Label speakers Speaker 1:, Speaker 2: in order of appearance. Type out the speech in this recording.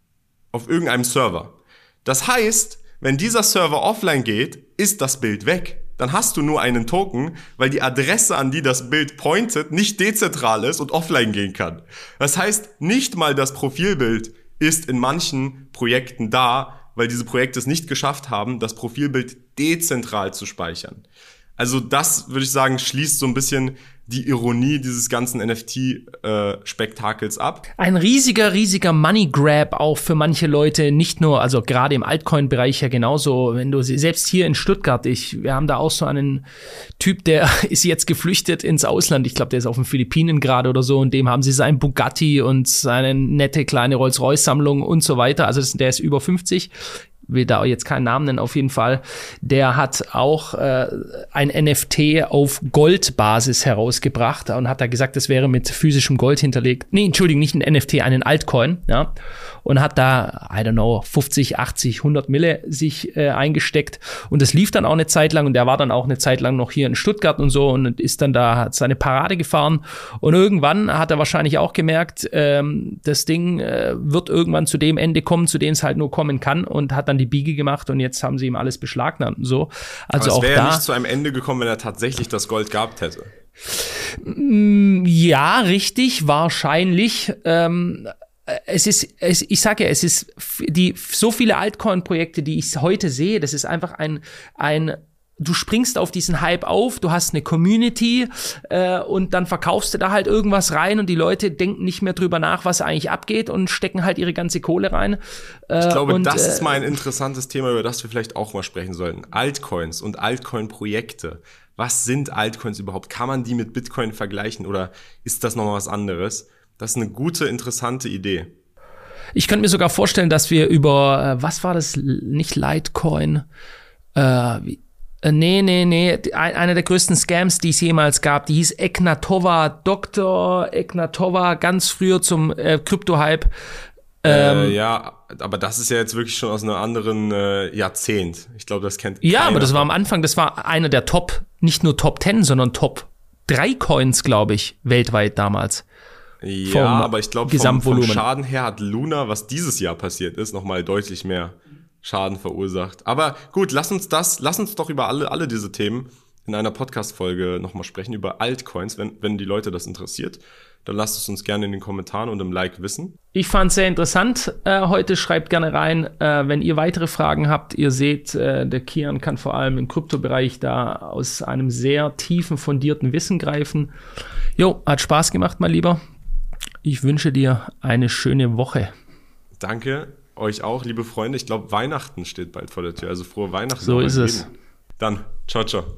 Speaker 1: auf irgendeinem Server. Das heißt, wenn dieser Server offline geht, ist das Bild weg. Dann hast du nur einen Token, weil die Adresse, an die das Bild pointet, nicht dezentral ist und offline gehen kann. Das heißt, nicht mal das Profilbild ist in manchen Projekten da, weil diese Projekte es nicht geschafft haben, das Profilbild dezentral zu speichern. Also das würde ich sagen, schließt so ein bisschen die Ironie dieses ganzen NFT-Spektakels äh, ab.
Speaker 2: Ein riesiger, riesiger Money Grab auch für manche Leute, nicht nur, also gerade im Altcoin-Bereich ja genauso, wenn du selbst hier in Stuttgart, ich, wir haben da auch so einen Typ, der ist jetzt geflüchtet ins Ausland, ich glaube, der ist auf den Philippinen gerade oder so und dem haben sie sein Bugatti und seine nette kleine Rolls-Royce-Sammlung und so weiter, also das, der ist über 50, will da jetzt keinen Namen nennen, auf jeden Fall, der hat auch äh, ein NFT auf Goldbasis herausgebracht und hat da gesagt, das wäre mit physischem Gold hinterlegt. Nee, Entschuldigung, nicht ein NFT, einen Altcoin, ja. Und hat da, I don't know, 50, 80, 100 Mille sich äh, eingesteckt. Und das lief dann auch eine Zeit lang und der war dann auch eine Zeit lang noch hier in Stuttgart und so und ist dann da, hat seine Parade gefahren. Und irgendwann hat er wahrscheinlich auch gemerkt, ähm, das Ding äh, wird irgendwann zu dem Ende kommen, zu dem es halt nur kommen kann und hat dann die Biege gemacht und jetzt haben sie ihm alles beschlagnahmt und so. Also
Speaker 1: Aber
Speaker 2: es
Speaker 1: wäre ja nicht zu einem Ende gekommen, wenn er tatsächlich das Gold gehabt hätte.
Speaker 2: Mm, Ja, richtig, wahrscheinlich. Ähm, es ist, es, ich sage ja, es ist die so viele Altcoin-Projekte, die ich heute sehe, das ist einfach ein, ein Du springst auf diesen Hype auf, du hast eine Community äh, und dann verkaufst du da halt irgendwas rein und die Leute denken nicht mehr drüber nach, was eigentlich abgeht und stecken halt ihre ganze Kohle rein. Äh,
Speaker 1: Ich glaube,
Speaker 2: und,
Speaker 1: das
Speaker 2: äh,
Speaker 1: ist mal ein interessantes Thema, über das wir vielleicht auch mal sprechen sollten. Altcoins und Altcoin-Projekte. Was sind Altcoins überhaupt? Kann man die mit Bitcoin vergleichen oder ist das nochmal was anderes? Das ist eine gute, interessante Idee.
Speaker 2: Ich könnte mir sogar vorstellen, dass wir über, äh, was war das, nicht Litecoin, äh, wie, nee, nee, nee, ein, einer der größten Scams, die es jemals gab, die hieß Eknatova, Dr. Eknatova, ganz früher zum äh, Krypto-Hype.
Speaker 1: äh, ja, aber das ist ja jetzt wirklich schon aus einem anderen äh, Jahrzehnt. Ich glaube, das kennt
Speaker 2: Ja,
Speaker 1: keiner.
Speaker 2: aber das war am Anfang, das war einer der Top, nicht nur Top 10, sondern Top 3 Coins, glaube ich, weltweit damals.
Speaker 1: Ja, aber ich glaube, vom, vom. Schaden her hat Luna, was dieses Jahr passiert ist, nochmal deutlich mehr Schaden verursacht. Aber gut, lass uns das, lass uns doch über alle, alle diese Themen in einer Podcast-Folge nochmal sprechen, über Altcoins, wenn, wenn die Leute das interessiert. Dann lasst es uns gerne in den Kommentaren und im Like wissen.
Speaker 2: Ich fand es sehr interessant äh, heute. Schreibt gerne rein, äh, wenn ihr weitere Fragen habt. Ihr seht, äh, der Kian kann vor allem im Kryptobereich da aus einem sehr tiefen, fundierten Wissen greifen. Jo, hat Spaß gemacht, mein Lieber. Ich wünsche dir eine schöne Woche.
Speaker 1: Danke euch auch, liebe Freunde. Ich glaube, Weihnachten steht bald vor der Tür. Also frohe Weihnachten.
Speaker 2: So ist es.
Speaker 1: jeden. Dann, ciao, ciao.